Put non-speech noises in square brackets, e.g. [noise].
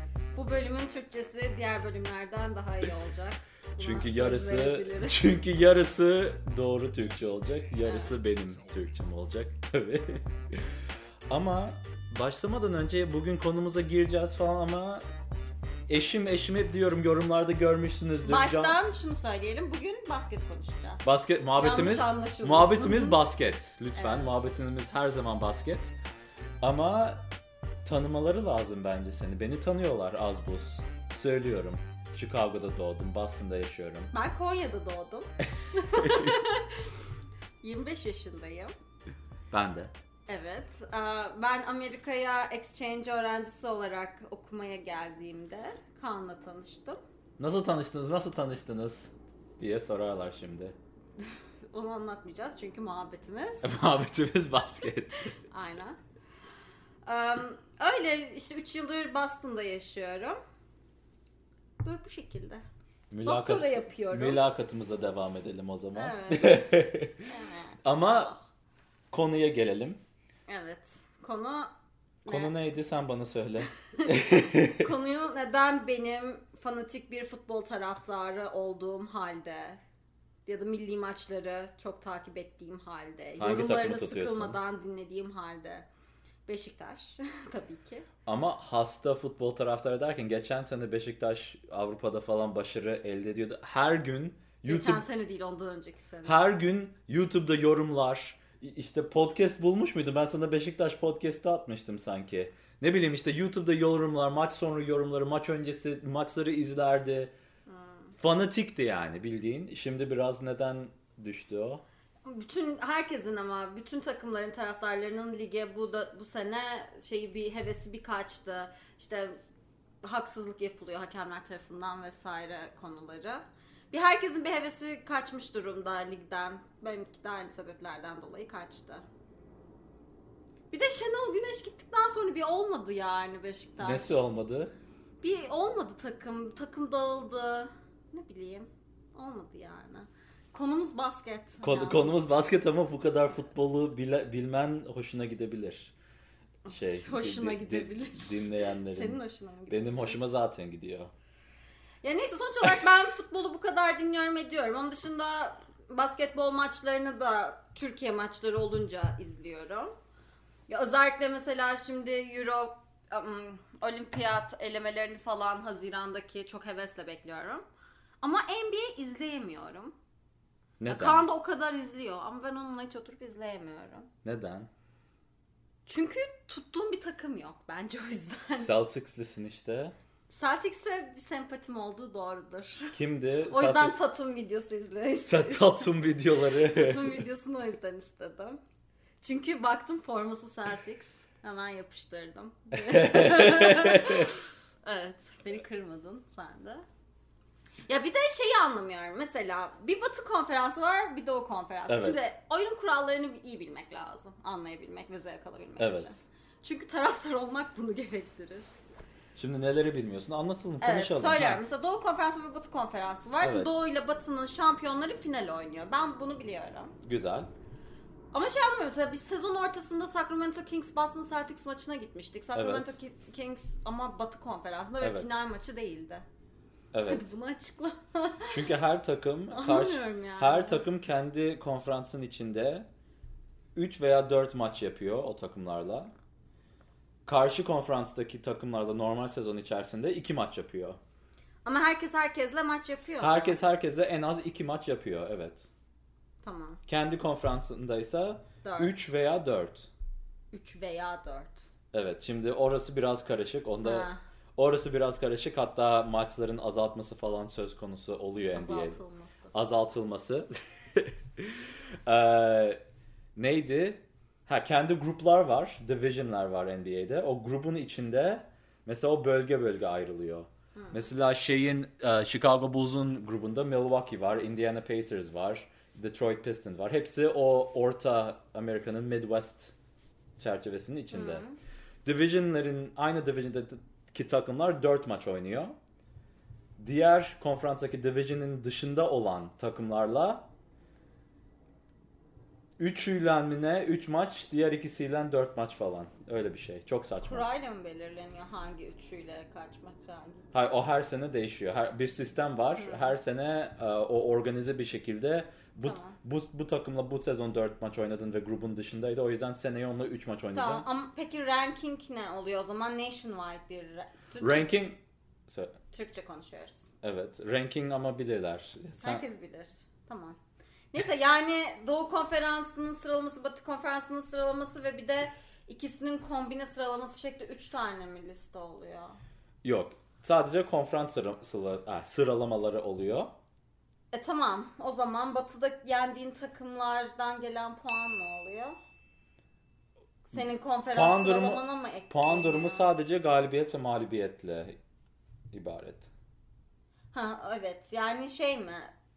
Bu bölümün Türkçesi diğer bölümlerden daha iyi olacak. Buna çünkü söz yarısı [laughs] verebilirim. çünkü yarısı doğru Türkçe olacak, yarısı benim Türkçem olacak [laughs] tabii. ama başlamadan önce bugün konumuza gireceğiz falan ama eşim eşim hep diyorum yorumlarda görmüşsünüzdür. Can- Baştan şunu söyleyelim. Bugün basket konuşacağız. Basket muhabbetimiz Yanlış anlaşılmasın. muhabbetimiz basket. Lütfen Evet. muhabbetimiz her zaman basket. Ama tanımaları lazım bence seni. Beni tanıyorlar az buz. Söylüyorum. Chicago'da doğdum, Boston'da yaşıyorum. Ben Konya'da doğdum. [laughs] 25 yaşındayım. Ben de. Evet. Aa, Ben Amerika'ya exchange öğrencisi olarak okumaya geldiğimde Kaan'la tanıştım. Nasıl tanıştınız? Nasıl tanıştınız? diye sorarlar şimdi. [laughs] Onu anlatmayacağız çünkü muhabbetimiz. Muhabbetimiz basket. Aynen. Eee, öyle işte 3 yıldır Boston'da yaşıyorum. Böyle bu şekilde. [laughs] Doktora yapıyorum. mülakatımıza devam edelim o zaman. Evet. evet. Ama konuya gelelim. Evet. Konu ne? Konu neydi sen bana söyle. Konuyu neden benim fanatik bir futbol taraftarı olduğum halde ya da milli maçları çok takip ettiğim halde, Hangi takımı yorumlarını tutuyorsun? sıkılmadan dinlediğim halde Beşiktaş [laughs] tabii ki. Ama hasta futbol taraftarı derken geçen sene Beşiktaş Avrupa'da falan başarı elde ediyordu. Her gün YouTube Geçen sene değil ondan önceki sene. her gün YouTube'da yorumlar. i- işte podcast bulmuş muydum? Ben sana Beşiktaş podcast'ı atmıştım sanki. Ne bileyim işte YouTube'da yorumlar, maç sonra yorumları, maç öncesi maçları izlerdi. Hmm. Fanatikti yani bildiğin. Şimdi biraz neden düştü o? Bütün herkesin ama bütün takımların taraftarlarının lige bu da bu sene şeyi bir hevesi bir kaçtı. İşte haksızlık yapılıyor hakemler tarafından vesaire konuları. Bir herkesin bir hevesi kaçmış durumda ligden. Benimki de aynı sebeplerden dolayı kaçtı. Bir de Şenol Güneş gittikten sonra bir olmadı yani Beşiktaş. Nesi olmadı? Bir olmadı takım. Takım dağıldı. Ne bileyim. Olmadı yani. Konumuz basket. Kon- yalnız. konumuz basket ama bu kadar futbolu bile- bilmen hoşuna gidebilir. Şey, [laughs] Hoşuna di- di- gidebilir. Dinleyenlerin. Senin hoşuna mı gidiyor? Benim hoşuma zaten gidiyor. Ya neyse sonuç olarak ben [laughs] futbolu bu kadar dinliyorum ediyorum. Onun dışında basketbol maçlarını da Türkiye maçları olunca izliyorum. Ya özellikle mesela şimdi Euro ım, olimpiyat elemelerini falan Haziran'daki çok hevesle bekliyorum. Ama NBA izleyemiyorum. Neden? Kaan da o kadar izliyor ama ben onunla hiç oturup izleyemiyorum. [laughs] Neden? Çünkü tuttuğum bir takım yok bence o yüzden. [laughs] Celtics'lisin işte. Celtics'e bir sempatim olduğu doğrudur. Kimdi? O yüzden [laughs] Celtics- Tatum [laughs] videosu izle. Ta- Tatum videoları. Tatum videosunu o yüzden istedim. Çünkü baktım forması Celtics. [laughs] Hemen yapıştırdım. evet. Beni kırmadın sen de. Ya bir de şeyi anlamıyorum. Mesela bir batı konferansı var bir doğu konferansı. Evet. Şimdi oyunun kurallarını iyi bilmek lazım. Anlayabilmek ve zevk [laughs] alabilmek Evet. için. Çünkü taraftar olmak bunu gerektirir. Şimdi neleri bilmiyorsun? Anlatalım, Evet konuşalım. söylüyorum. Mesela Doğu Konferansı ve Batı Konferansı var. Şimdi Evet. Doğu ile Batı'nın şampiyonları final oynuyor. Ben bunu biliyorum. Ha, Güzel. Ama şey anlamıyorum mesela biz sezon ortasında Sacramento Kings Boston Celtics maçına gitmiştik. Sacramento Ki- Kings ama Batı Konferansı'nda ve Evet. final maçı değildi. Evet. Hadi bunu açıkla. [laughs] Çünkü her takım karşı Anlamıyorum yani. her takım kendi konferansın içinde 3 veya 4 maç yapıyor o takımlarla. Karşı konferanstaki takımlarla normal sezon içerisinde 2 maç yapıyor. Ama herkes herkesle maç yapıyor. mu? Herkes herkese en az 2 maç yapıyor, evet. Tamam. Kendi konferansındaysa Dört. 3 veya 4. 3 veya 4. Evet şimdi orası biraz karışık. Onda Ha. orası biraz karışık. Hatta maçların azaltması falan söz konusu oluyor NBA'de. Azaltılması. Azaltılması. [laughs] Eee, neydi? Ha kendi gruplar var. Division'lar var NBA'de. O grubun içinde mesela o bölge bölge ayrılıyor. Mesela şeyin e, Chicago Bulls'un grubunda Milwaukee var, Indiana Pacers var, Detroit Pistons var. Hepsi o orta Amerika'nın Midwest çerçevesinin içinde. Division'ların aynı division'daki takımlar 4 maç oynuyor. diğer konferanstaki division'in dışında olan takımlarla 3'üyle mi ne 3 maç, diğer ikisiyle 4 maç falan. Öyle bir şey. Çok saçma. Kurayla mı belirleniyor hangi üçüyle kaç maç hangi? Hayır o her sene değişiyor. Her, bir sistem var. Hı. Her sene e, o organize bir şekilde bu, Tamam. bu bu takımla bu sezon 4 maç oynadın ve grubun dışındaydı. O yüzden seneye onunla 3 maç oynayacaksın. Tamam ama peki ranking ne oluyor o zaman? Nationwide bir ra- Tür- Ranking Sö- Türkçe konuşuyoruz. evet ranking ama bilirler. Sen- Herkes bilir. Tamam. Neyse yani Doğu Konferansı'nın sıralaması, Batı Konferansı'nın sıralaması ve bir de ikisinin kombine sıralaması şekli 3 tane mi liste oluyor? Yok. Sadece konferans sıra- sıla- ha, sıralamaları oluyor. E tamam. O zaman Batı'da yendiğin takımlardan gelen puan ne oluyor? Senin konferans Puan durumu- sıralamana mı ekleniyor? Puan durumu sadece galibiyet ve mağlubiyetle ibaret. Ha evet. Yani şey mi?